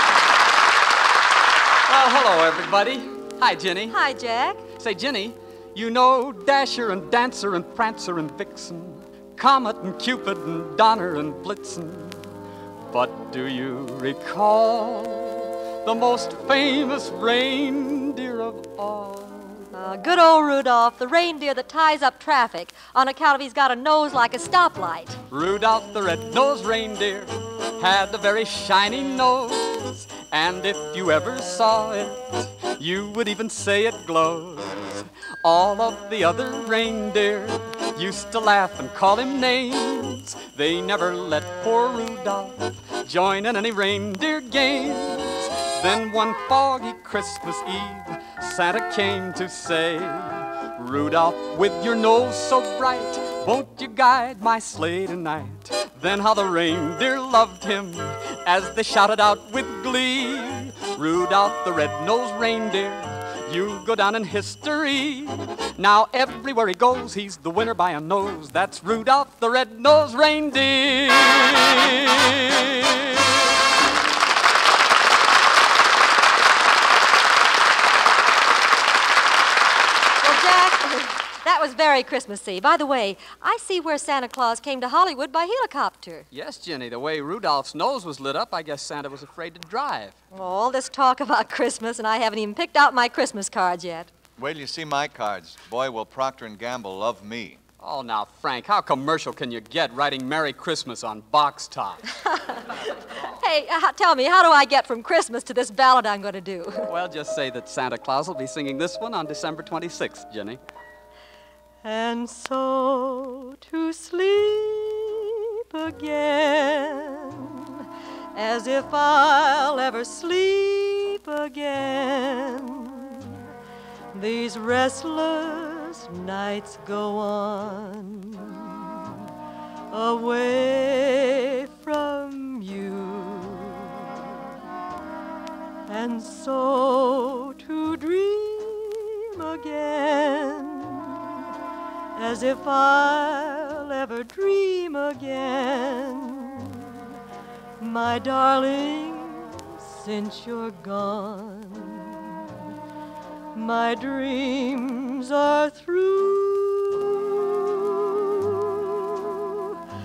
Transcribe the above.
hello, everybody. Hi, Ginny. Hi, Jack. Say, Ginny, you know Dasher and Dancer and Prancer and Vixen, Comet and Cupid and Donner and Blitzen. But do you recall the most famous reindeer of all? Uh, good old Rudolph, the reindeer that ties up traffic on account of he's got a nose like a stoplight. Rudolph the red-nosed reindeer had a very shiny nose, and if you ever saw it, you would even say it glows. All of the other reindeer used to laugh and call him names. They never let poor Rudolph join in any reindeer games. Then one foggy Christmas Eve, Santa came to say, Rudolph, with your nose so bright, won't you guide my sleigh tonight? Then how the reindeer loved him as they shouted out with glee, Rudolph the red-nosed reindeer, you go down in history. Now everywhere he goes, he's the winner by a nose. That's Rudolph the red-nosed reindeer. Well, Jack, that was very Christmassy. By the way, I see where Santa Claus came to Hollywood by helicopter. Yes, Ginny, the way Rudolph's nose was lit up, I guess Santa was afraid to drive. All this talk about Christmas, and I haven't even picked out my Christmas cards yet. Wait till you see my cards. Boy, will Procter & Gamble love me. Oh, now, Frank, how commercial can you get writing Merry Christmas on box tops? Hey, uh, tell me, how do I get from Christmas to this ballad I'm going to do? well, just say that Santa Claus will be singing this one on December 26th, Ginny. And so to sleep again, as if I'll ever sleep again. These restless nights go on away from you. And so to dream again as if I'll ever dream again. My darling, since you're gone, my dreams are through.